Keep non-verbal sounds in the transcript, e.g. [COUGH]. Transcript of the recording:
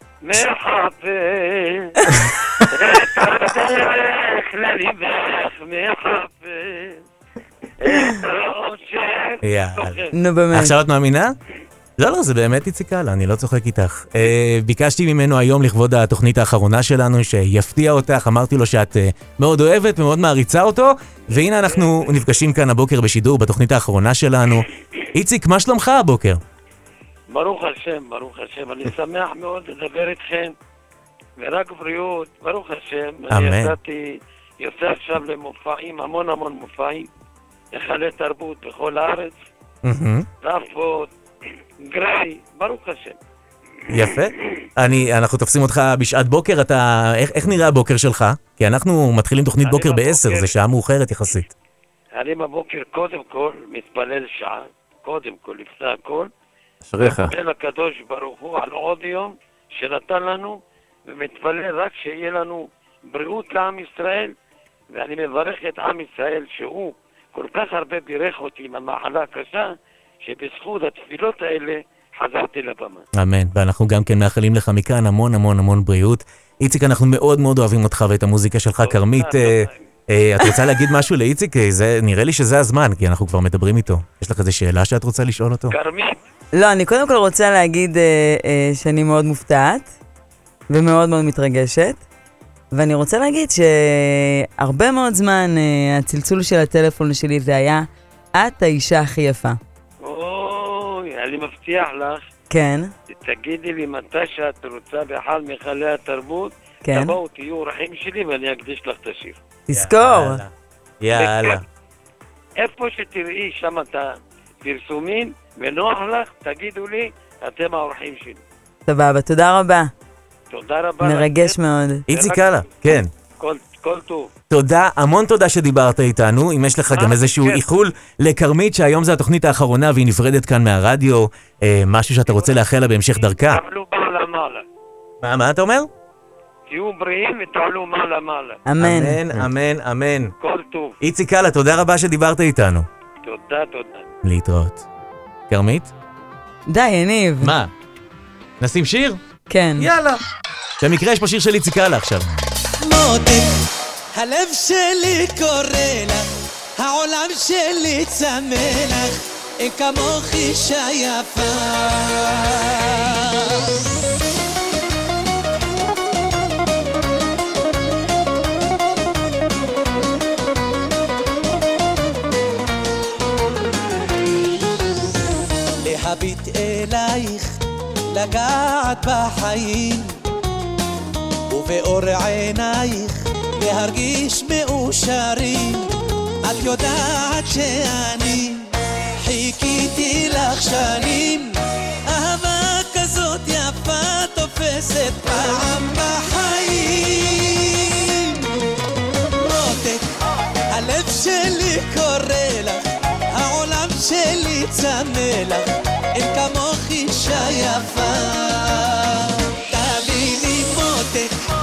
מחפש את הדרך לליבך, מחפש את האושר. יאללה. נו באמת. עכשיו את מאמינה? לא, לא, זה באמת איציק קאלה, אני לא צוחק איתך. אה, ביקשתי ממנו היום לכבוד התוכנית האחרונה שלנו, שיפתיע אותך, אמרתי לו שאת אה, מאוד אוהבת ומאוד מעריצה אותו, והנה אנחנו נפגשים כאן הבוקר בשידור בתוכנית האחרונה שלנו. איציק, מה שלומך הבוקר? ברוך השם, ברוך השם, אני [LAUGHS] שמח מאוד לדבר איתכם, ורק בריאות, ברוך השם. אמן. אני יצאתי, יוצא עכשיו למופעים, המון המון מופעים, היכלי תרבות בכל הארץ. רפות, גריי, ברוך השם. יפה. אני, אנחנו תופסים אותך בשעת בוקר, אתה... איך, איך נראה הבוקר שלך? כי אנחנו מתחילים תוכנית בוקר בבוקר- ב-10, זה שעה מאוחרת יחסית. אני בבוקר קודם כל מתפלל שעה, קודם כל, לפני הכל. אשריך. מתפלל לקדוש ברוך הוא על עוד יום שנתן לנו, ומתפלל רק שיהיה לנו בריאות לעם ישראל, ואני מברך את עם ישראל שהוא כל כך הרבה בירך אותי עם המחלה הקשה, שבזכות התפילות האלה חזרתי לבמה. אמן. ואנחנו גם כן מאחלים לך מכאן המון המון המון בריאות. איציק, אנחנו מאוד מאוד אוהבים אותך ואת המוזיקה שלך. כרמית, אה, אה, את רוצה להגיד משהו לאיציק? אה, נראה לי שזה הזמן, כי אנחנו כבר מדברים איתו. יש לך איזו שאלה שאת רוצה לשאול אותו? כרמית, לא, אני קודם כל רוצה להגיד אה, אה, שאני מאוד מופתעת ומאוד מאוד מתרגשת. ואני רוצה להגיד שהרבה מאוד זמן אה, הצלצול של הטלפון שלי זה היה, את האישה הכי יפה. אוי, אני מבטיח לך, כן, תגידי לי מתי שאת רוצה באחד מהיכלי התרבות, כן. תבואו, תהיו אורחים שלי ואני אקדיש לך את השיר. תזכור. יאללה. איפה שתראי שם את הפרסומים ונוח לך, תגידו לי, אתם האורחים שלי. סבבה, תודה רבה. תודה רבה. לכם. מרגש מאוד. איציק קאלה, כן. כל, כל טוב. תודה, המון תודה שדיברת איתנו. אם יש לך גם איזשהו כן. איחול לכרמית, שהיום זו התוכנית האחרונה והיא נפרדת כאן מהרדיו, אה, משהו שאתה רוצה לאחל לה בהמשך דרכה. תעלו מעלה מעלה. מה, מה אתה אומר? תהיו בריאים ותעלו מעלה מעלה. אמן, אמן, אמן. כל טוב. איציק קאלה, תודה רבה שדיברת איתנו. תודה, תודה. להתראות. כרמית? די, יניב. מה? נשים שיר? כן. יאללה. במקרה יש פה שיר של איציק קאלה עכשיו. מותק, הלב שלי קורא לך, העולם שלי צמא לך, אין כמוך אישה יפה. לגעת בחיים ובאור עינייך להרגיש מאושרים. את יודעת שאני חיכיתי לך שנים. אהבה כזאת יפה תופסת פעם בחיים. מותק, הלב שלי קורא לך העולם שלי צמא לך אין כמוך אישה יפה תביני מותק